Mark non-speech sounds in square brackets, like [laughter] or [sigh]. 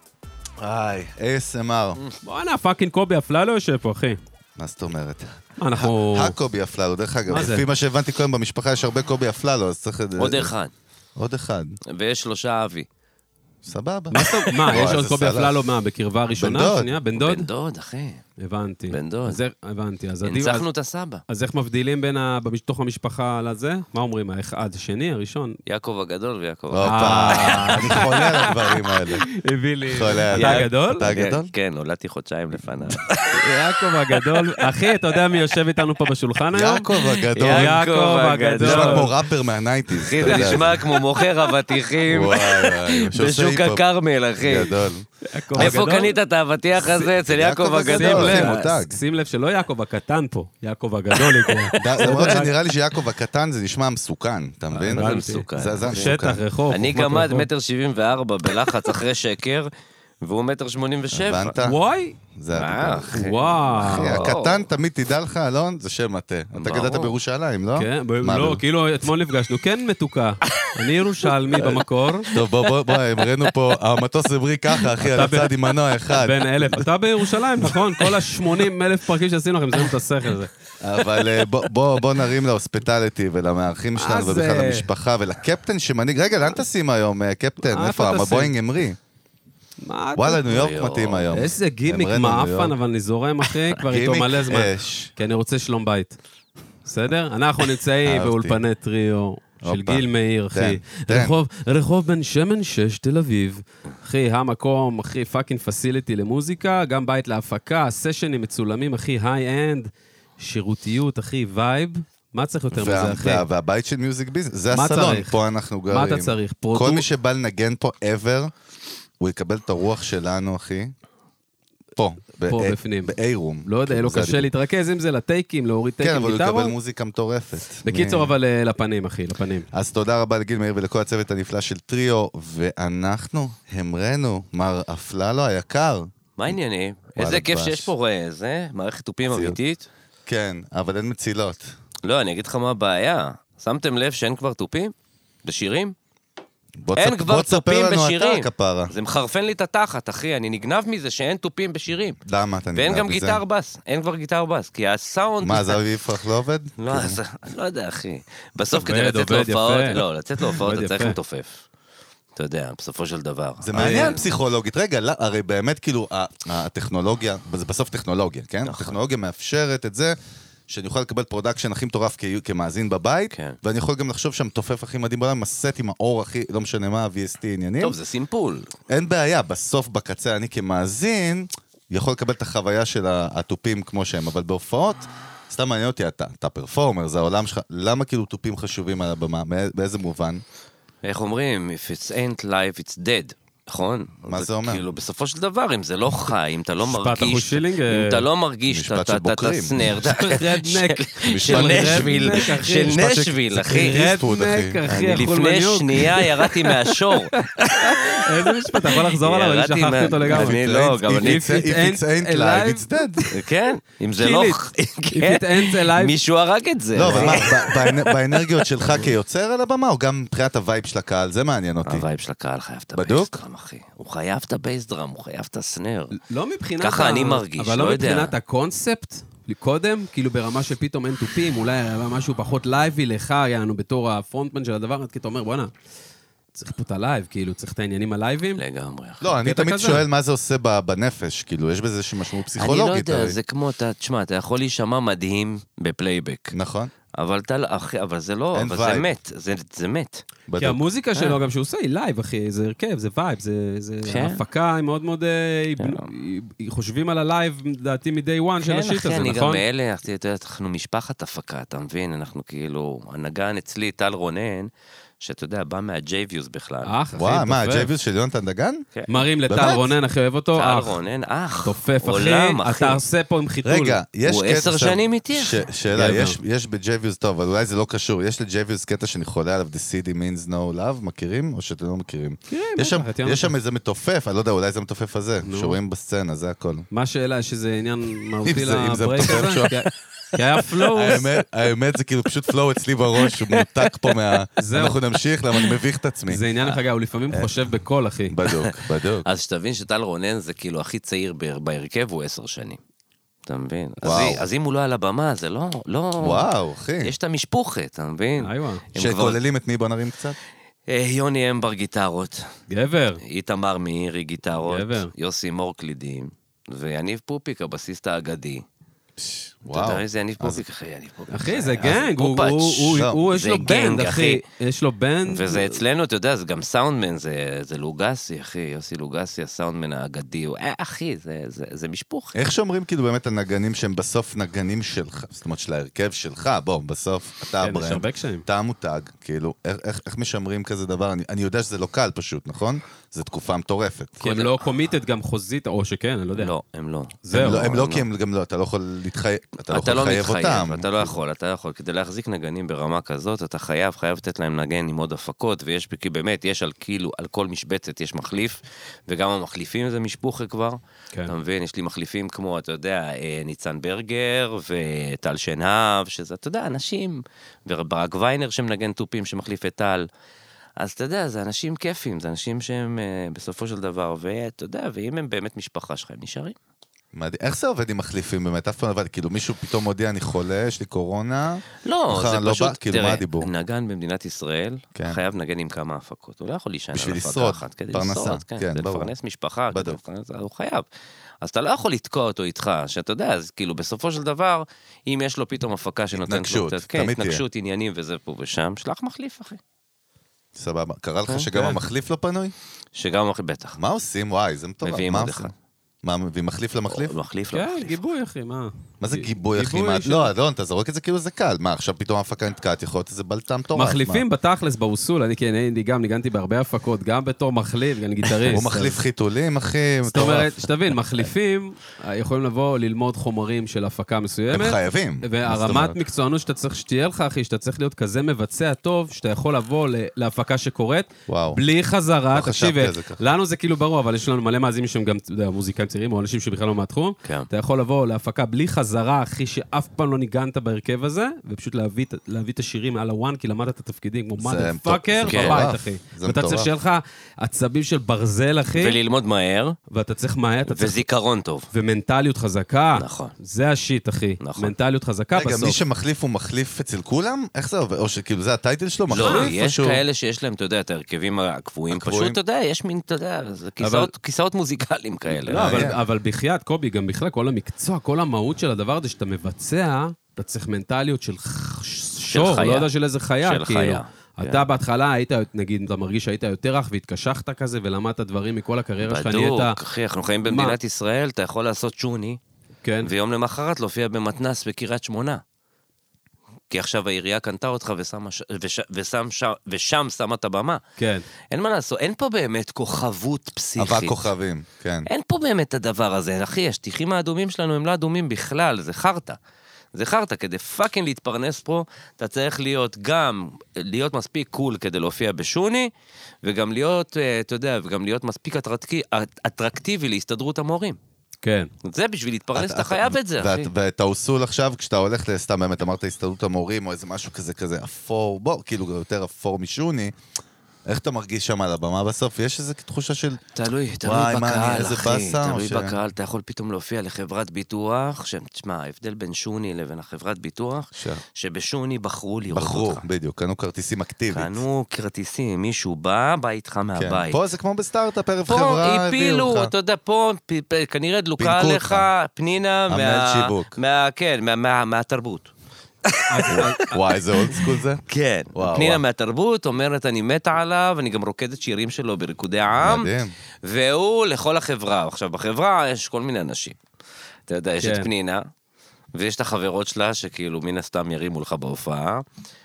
היי, ASMR. אה. בואנה, פאקינג קובי אפללו יושב פה, אחי. מה זאת אומרת? מה, אנחנו... הקובי אפללו, דרך אגב, מה זה? לפי מה שהבנתי קודם במשפחה יש הרבה קובי אפללו, אז צריך... את- עוד אחד. עוד אחד. ויש שלושה אבי. סבבה. מה זאת אומרת? מה, וואי, יש עוד איזה קובי סלט. אפללו, מה, בקרבה ראשונה? דוד. שנייה, בן דוד? בן דוד, אחי. הבנתי. בן דוד. אז איך- הבנתי. אז עדיף- אז- ניצחנו את הסבא. אז איך מבדילים בין ה... במש- בתוך המשפחה לזה? מה אומרים? האחד, השני, הראשון? יעקב הגדול ויעקב... הופה, אה. אני חולה על הדברים [laughs] האלה. הביא לי... חולה אתה עליי. הגדול? אתה אני- הגדול? כן, נולדתי חודשיים לפניו. יעקב הגדול. אחי, אתה יודע מי יושב איתנו פה בשולחן היום? יעקב הגדול. יעקב זה נשמע הגדול. כמו ראפר מהנייטיז. אחי, זה נשמע כמו מוכר אבטיחים בשוק הכרמל, אחי. גדול. יעקב איפה הגדול? קנית את האבטיח הזה? אצל יעקב יעקב שים הגדול. הגדול, אחי, לב, מותג. שים לב שלא יעקב הקטן פה, יעקב הגדול יקרה. ד- למרות שנראה לי שיעקב הקטן זה נשמע מסוכן, אה, אתה מבין? זה הבנתי. מסוכן. זה זה שטח, מסוכן. רחוב. אני חוכמת גם עד רחוב. מטר שבעים וארבע בלחץ אחרי שקר, והוא מטר שמונים ושבע. הבנת? וואי, מה, זה הבנת. אחי? וואו. אחי, אה? וואו. הקטן תמיד תדע לך, אלון, זה שם מטה. אתה ברור. גדלת בירושלים, לא? כן, ב- מה, לא, ב- כאילו אתמול נפגשנו, כן מתוקה. אני ירושלמי במקור, טוב, בוא, בוא, בוא, הראינו פה, המטוס הבריא ככה, אחי, על כן. אתה ב- הצד עם מנוע אחד. בן אלף. אתה בירושלים, נכון? כל ה-80 אלף פרקים שעשינו לכם, שמים את השכל הזה. אבל אה, בוא- בוא בוא נרים להוספיטליטי ולמארחים שלנו אז, ובכלל אה, למשפחה ולקפטן שמנהיג... רגע, לאן טסים היום, אה, קפטן? אה, איפה? איפה טסים? הבואינג המריא. מה אתה- וואלה, ניו יורק יואו. מתאים היום. איזה גימיק אמרנו, מעפן, יואו. אבל אני זורם, [laughs] אחי, כבר איתו גימיק מלא זמן. אש. כי אני רוצה שלום בית. בסדר? אנחנו נמצאים אהבתי. באולפני טריו של הופה. גיל מאיר, אחי. תן, תן. רחוב- רחוב בן שמן 6, תל אביב. אחי, המקום, אחי, פאקינג פסיליטי למוזיקה, גם בית להפקה, סשנים מצולמים, אחי, היי-אנד, שירותיות, אחי, וייב. מה צריך יותר מזה, וה- אחי? וה- והבית של מיוזיק ביזנס, זה מה הסלון, צריך? פה אנחנו גרים. מה אתה צריך? כל פרודו- מי שבא לנגן פה ever, הוא יקבל את הרוח שלנו, אחי. פה. פה, ב- בפנים. ב-A-room. לא יודע, יהיה לו זה קשה הדיבור. להתרכז עם זה, לטייקים, להוריד כן, טייקים אבל הוא יקבל גיטרות. מוזיקה מטורפת. בקיצור, מ- אבל אה, לפנים, אחי, לפנים. אז תודה רבה לגיל מאיר ולכל הצוות הנפלא של טריו, ואנחנו המרנו, מר אפללו היקר. מה העניינים? וואלה, איזה כיף דבש. שיש פה רואה, זה מערכת תופים ציוד. אמיתית. כן, אבל אין מצילות. לא, אני אגיד לך מה הבעיה. שמתם לב שאין כבר תופים? בשירים? בוא אין תספ- כבר בוא תספר תופים לנו בשירים. אתה, כפרה. זה מחרפן לי את התחת, אחי, אני נגנב מזה שאין תופים בשירים. למה אתה נגנב ואין גם מזה? גיטר בס, אין כבר גיטר בס, כי הסאונד... מה, אז אבי יפרח לא עובד? לא, אז- לא יודע, אחי. בסוף עובד, כדי לצאת עובד, יפה. להופעות, לא, לצאת להופעות עובד, אתה צריך יפה. לתופף. אתה יודע, בסופו של דבר. זה אבל- מעניין פסיכולוגית. רגע, לא, הרי באמת כאילו ה- הטכנולוגיה, זה בסוף טכנולוגיה, כן? נכון. הטכנולוגיה מאפשרת את זה שאני אוכל לקבל פרודקשן הכי מטורף כ- כמאזין בבית, כן. ואני יכול גם לחשוב שהמתופף הכי מדהים בעולם, הסט עם האור הכי, לא משנה מה, ה-VST עניינים. טוב, זה סימפול. אין בעיה, בסוף בקצה אני כמאזין יכול לקבל את החוויה של ה- התופים כמו שהם, אבל בהופעות, סתם מעניין אותי, אתה, אתה פרפורמר, זה העולם שלך, למה כאילו תופים חשובים על הבמה? מא- באיזה מובן? איך אומרים? If it's ain't life, it's dead. נכון? מה זה אומר? כאילו, בסופו של דבר, אם זה לא חי, אם אתה לא משפט מרגיש... החושילינג, אם אה, אתה לא מרגיש משפט את של ה- את ה- את בוקרים. [laughs] הסנר [laughs] רדנק. של- של משפט של נשוויל, רדנק, אחי. של משפט של- נשוויל, זה אחי. קריאה. איסטווד, אחי. רדנק, אחי, אני אכול לפני מניוק. שנייה [laughs] ירדתי מהשור. איזה משפט, אתה יכול לחזור עליו? אני ירדתי שכחתי מה- אותו לגמרי. אני לא, גם If אני... it's- If it's ain't live, it's dead. כן, אם זה Kill לא... it. כן, [laughs] it ends alive. מישהו הרג את זה. לא, אבל מה, ב- באנ- באנרגיות שלך כיוצר על הבמה, או גם מבחינת הווייב של הקהל? זה מעניין אותי. הווייב של הקהל חייב את בדוק? הבייסדרם, אחי. הוא חייב את הבייסדרם, הוא חייב את הסנר. לא מבחינת... ככה ה- אני מרגיש, אבל לא לא יודע. מבחינת הקונספט, קודם, כאילו ברמה שפתאום אין תופים, אולי היה משהו פחות לייבי לך, יענו, בתור הפרונטמן של הדבר, כי אתה אומר, בואנה, צריך פה את הלייב, כאילו, צריך את העניינים הלייבים. לגמרי, אחי. לא, אני קטע תמיד כזה. שואל מה זה עושה ב- בנפש, כאילו, יש בזה איזושהי משמעות פסיכולוגית. אני לא הרי. יודע, זה כמו, אתה, תשמע, אתה יכול להישמע מדהים בפלייבק, נכון, אבל אתה, לא- אחי, אבל זה לא, אין אבל זה וייב. מת, זה, זה מת. כי בדיוק. המוזיקה שלו, גם שהוא עושה, היא לייב, אחי, זה הרכב, זה וייב, זה... זה- כן. ההפקה היא מאוד מאוד... אה, היא בנו- היא- היא- חושבים על הלייב, לדעתי, מ-day one של כן, השיט אחי, הזה, אני גם נכון? מאלה, אחי, אתה יודע, אנחנו משפחת הפקה, אתה מבין? אנחנו כאילו, הנגן אצלי, טל רונן, שאתה יודע, בא מהג'ייביוס בכלל. אח, אחי, וואי, מה, תופף. הג'ייביוס של יונתן דגן? כן. מרים לטל באמת? רונן, אחי, אוהב אותו, טל לא, אח. רונן, אח. תופף, עולם, אחי. אתה עושה פה עם חיתול. רגע, יש הוא קטע... עשר עכשיו- שנים איתי, ש- אחי. שאלה, גבר. יש- יש בג'ייביוס, טוב, אבל אולי זה לא קשור. יש לג'ייביוס קטע שאני חולה עליו, The city means no love, מכירים? או שאתם לא מכירים? יש שם- בטח, את יונתן. יש שם איזה מתופף, אני לא יודע, אולי זה המתופף הזה, שרואים בסצנה, זה הכל. מה השאלה, שזה עניין מהותי אם זה- אם זה לברייק מטורף הזה? שהוא- כי- כי היה פלואו. [laughs] האמת- האמת זה כאילו פשוט פלואו אצלי בראש, הוא מנותק פה מה... זהו. אנחנו נמשיך, למה אני מביך את עצמי. זה עניין חגי, הוא לפעמים חושב בקול, אחי. בדוק, [laughs] בדוק. אז שתבין שטל רונן זה כאילו הכי צעיר ב- בהרכב, הוא עשר שנים. אתה מבין? אז וואו. היא- אז אם הוא לא על הבמה, זה לא... לא... וואו, אחי. יש את המשפוכת, אתה מבין? איווה. הם כבר- שכוללים את מי בוא נרים קצת? אה, יוני אמבר גיטרות, גבר. איתמר מאירי גיטרות, גבר. יוסי מור קלידים, ויניב פופיק, הבסיסט האגדי. וואו. אתה יודע איזה יניב פופיק? אחי, יניב פופיק. אחי, זה אה, אז גנג, הוא- פופאץ'. הוא- הוא- לא, הוא, יש זה לו בנד, גנג, אחי. אחי. יש לו בנד. וזה אצלנו, אתה יודע, זה גם סאונדמן, זה, זה לוגסי, אחי, יוסי לוגסי, הסאונדמן האגדי, הוא, אה, אחי, זה, זה, זה משפוך. אה, איך שאומרים כאילו באמת על נגנים שהם בסוף נגנים שלך, זאת אומרת של ההרכב שלך, בוא, בסוף אתה כן, יש הברם, הרבה קשיים. אתה המותג, כאילו, איך- איך איך משמרים כזה דבר? אני- אני יודע שזה לא קל פשוט, נכון? זו תקופה מטורפת. כי הם לא קומיטד גם חוזית, או שכן, אני לא יודע. לא, הם לא. זהו. הם לא- הם לא, הם כי הם גם לא, אתה לא יכול להתחייב, אתה לא אתה יכול לא לחייב אותם. מתחייב, אתה לא יכול, אתה לא יכול. כדי להחזיק נגנים ברמה כזאת, אתה חייב, חייב לתת להם נגן עם עוד הפקות, ויש, כי באמת, יש על כאילו, על כל משבצת יש מחליף, וגם המחליפים זה משפוחה כבר. כן. אתה מבין, יש לי מחליפים כמו, אתה יודע, אה, ניצן ברגר וטל שנהב, שזה, אתה יודע, אנשים, וברק ויינר שמנגן תופים שמחליף את טל. אז אתה יודע, זה אנשים כיפים, זה אנשים שהם אה, בסופו של דבר, ואתה יודע, ואם הם באמת משפחה שלך, הם נשארים. מדהים. איך זה עובד עם מחליפים באמת? אף פעם לא עבד, כאילו מישהו פתאום מודיע, אני חולה, יש לי קורונה. לא, מחר זה אני לא פשוט, בא, כאילו, מה הדיבור? נגן במדינת ישראל, כן. חייב לנגן עם כמה הפקות. הוא לא יכול להישען בשביל על הפקה לשרוד, אחת. כדי פרנסה, לשרוד, כן, כן, כדי ברור. לפרנס משפחה, כדי בדיוק. לפרנס- הוא חייב. אז אתה לא יכול לתקוע אותו איתך, שאתה יודע, אז כאילו, בסופו של דבר, אם יש לו פתאום הפקה שנותנת לו... התנגשות, קצת- כן, תמיד תהיה. התנגשות, עניינים וזה פה ושם, שלח מחליף, אחי. סבבה. קרה לך כן, שגם כן. המחליף לא פנוי? שגם מחליף, בטח. מה עושים? וואי, זה מטורף. מביאים מה עוד עושים? אחד. מה, מביאים מחליף למחליף? מחליף, לא כן, מחליף. גיבוי, אחי, מה? מה זה גיבוי, אחי? מה- של- לא, אלון, אתה זורק את זה כאילו זה קל. מה, עכשיו פתאום ההפקה נתקעת, יכול להיות איזה בלטה מטורף. מחליפים בתכלס, באוסול, אני כן, אני גם ניגנתי בהרבה הפקות, גם בתור מחליף, גם מה? גיטריסט. הוא מחליף חיתולים, אחי, זאת מטורף. אומרת, שתבין, מחליפים אה, יכולים לבוא ללמוד חומרים של הפקה מסוימת. הם חייבים. מה זאת והרמת אומרת? מקצוענות שאתה צריך שתהיה לך, אחי, שאתה צריך להיות כזה מבצע טוב, שאתה יכול לבוא ל- להפקה שקורית, וואו. בלי חזרה, לא תקשיב, חשבתי על זה ככה. לנו זה כאילו ברור, אבל יש לנו מלא מאזינים שהם גם, אתה יודע, מוזיקאים צעירים, או אנשים שבכלל לא מהתחום. כן. אתה יכול לבוא להפקה בלי חזרה, אחי, שאף פעם לא ניגנת בהרכב הזה, ופשוט להביא, את- להביא את השירים על הוואן, כי למדת את התפקידים כמו זה מאדה מטורף. פאקר כן. בבית, אחי. זה ואתה צריך מטורף. שיהיה לך עצבים של ברזל, אחי, וללמוד מהר, ואתה צריך מהר, אתה צריך... וזיכרון טוב. ומנטליות חזקה. נכון. זה השיט, אחי. נכון. מנטליות חזקה רגע, מי בסוף. שמחליף הוא מחליף אצל כולם? איך זה עובד? או שכאילו זה הטייטל שלו? לא, מחליף? או יש שהוא- כאלה שיש להם, אתה יודע, את ההרכבים הקבועים. הקבועים. פשוט, אתה יודע, יש מין, אתה יודע, זה כיסאות- כיסאות מוזיקליים כאלה. לא, אבל, מעניין. אבל בחייאת, קובי, גם בכלל, כל המקצוע, כל המהות של הדבר הזה שאתה מבצע, אתה צריך מנטליות של ח- שור, חיה. לא יודע של איזה חיה, של כאילו. חיה, כן. אתה בהתחלה היית, נגיד, אתה מרגיש שהיית יותר רך והתקשחת כזה ולמדת דברים מכל הקריירה שלך, נהיית... בדוק, אחי, אנחנו חיים במדינת ישראל, אתה יכול לעשות שוני, כן. ויום למחרת להופיע במתנס בקריית שמונה. כי עכשיו העירייה קנתה אותך ושמה ש- וש- ושם ש- ושם שמה את הבמה. כן. אין מה לעשות, אין פה באמת כוכבות פסיכית. אבק כוכבים, כן. אין פה באמת את הדבר הזה, אחי, השטיחים האדומים שלנו הם לא אדומים בכלל, זה חרטא. זה חרטא, כדי פאקינג להתפרנס פה, אתה צריך להיות גם, להיות מספיק קול כדי להופיע בשוני, וגם להיות, אה, אתה יודע, וגם להיות מספיק אטרקטי- אטרקטיבי להסתדרות המורים. כן. זה בשביל להתפרנס, אתה חייב את זה, אחי. ואת- ואת האוסול עכשיו, כשאתה הולך לסתם באמת, אמרת הסתדרות המורים, או איזה משהו כזה כזה אפור, בוא, כאילו יותר אפור משוני, איך אתה מרגיש שם על הבמה בסוף? יש איזו תחושה של... תלוי, תלוי וואי, מה, אני בקהל, איזה אחי. באסה, או תלוי ש- בקהל, אתה יכול פתאום להופיע לחברת ביטוח, ש- תשמע, ההבדל בין שוני לבין החברת ביטוח, ש- שבשוני בחרו לראות בחרו, אותך. בדיוק, קנו כרטיסים אקטיבית. קנו כרטיסים, מישהו בא, בא איתך כן. מהבית. פה זה כמו בסטארט-אפ, ערב פה חברה, הביאו הפילו, לך. אתה יודע, פה פ- פ- כנראה דלוקה פינקו עליך אותך. פנינה מה- המנהל שיווק. מה- כן, מה- מה- מהתרבות. [laughs] וואי, איזה אולד סקול זה. כן, וואו, פנינה וואו. מהתרבות אומרת, אני מתה עליו, אני גם רוקדת שירים שלו בריקודי עם. מדהים. והוא לכל החברה. עכשיו, בחברה יש כל מיני אנשים. אתה יודע, יש כן. את פנינה, ויש את החברות שלה שכאילו מן הסתם ירימו לך בהופעה,